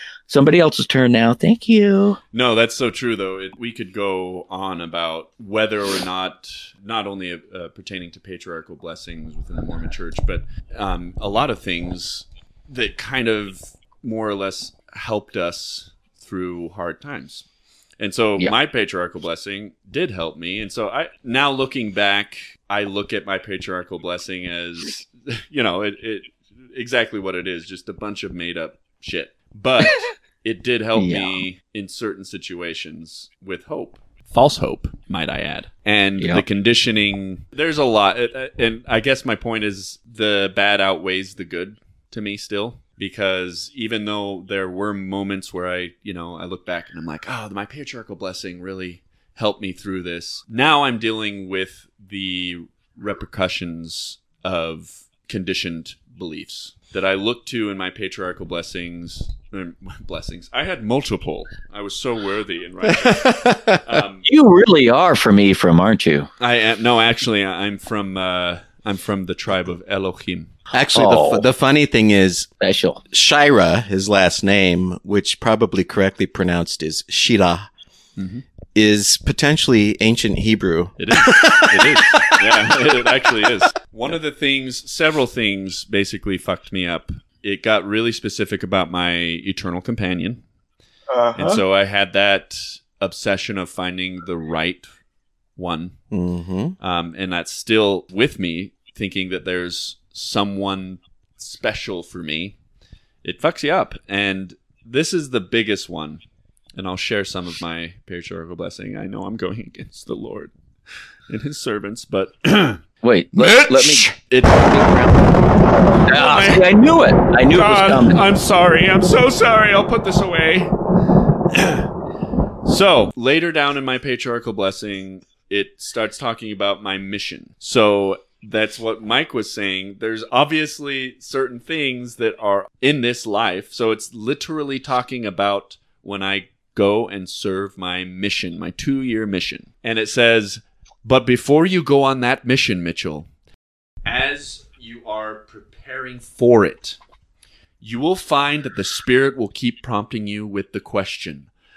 Somebody else's turn now. Thank you. No, that's so true, though. It, we could go on about whether or not, not only uh, pertaining to patriarchal blessings within the Mormon church, but um, a lot of things that kind of more or less helped us through hard times. And so Yeah. my patriarchal blessing did help me. And so I now looking back, I look at my patriarchal blessing as, you know, it, it exactly what it is, just a bunch of made up shit. But it did help Yeah. me in certain situations with hope. False hope, might I add. And Yeah. the conditioning, there's a lot. And I guess my point is the bad outweighs the good to me still. Because even though there were moments where I, you know, I look back and I'm like, oh, my patriarchal blessing really helped me through this. Now I'm dealing with the repercussions of conditioned beliefs that I look to in my patriarchal blessings. um, Blessings. I had multiple. I was so worthy and righteous. um, You really are from Ephraim, aren't you? I am no, actually, I'm from uh, I'm from the tribe of Elohim. Actually, Oh. the, the funny thing is, Special. Shira, his last name, which probably correctly pronounced is Shira, mm-hmm. is potentially ancient Hebrew. It is. It is. Yeah, it actually is. One of the things, several things, basically fucked me up. It got really specific about my eternal companion, uh-huh. and so I had that obsession of finding the right one hmm um, and that's still with me thinking that there's someone special for me it fucks you up and this is the biggest one and i'll share some of my patriarchal blessing i know i'm going against the lord and his servants but Wait, let, let me. it Ah, see, I knew it. I knew it was coming. I'm sorry. I'm so sorry. I'll put this away. so, later down in my patriarchal blessing, it starts talking about my mission. So, that's what Mike was saying. There's obviously certain things that are in this life. So, it's literally talking about when I go and serve my mission, my two year mission. And it says, But before you go on that mission, Mitchell, as you are preparing for it, you will find that the Spirit will keep prompting you with the question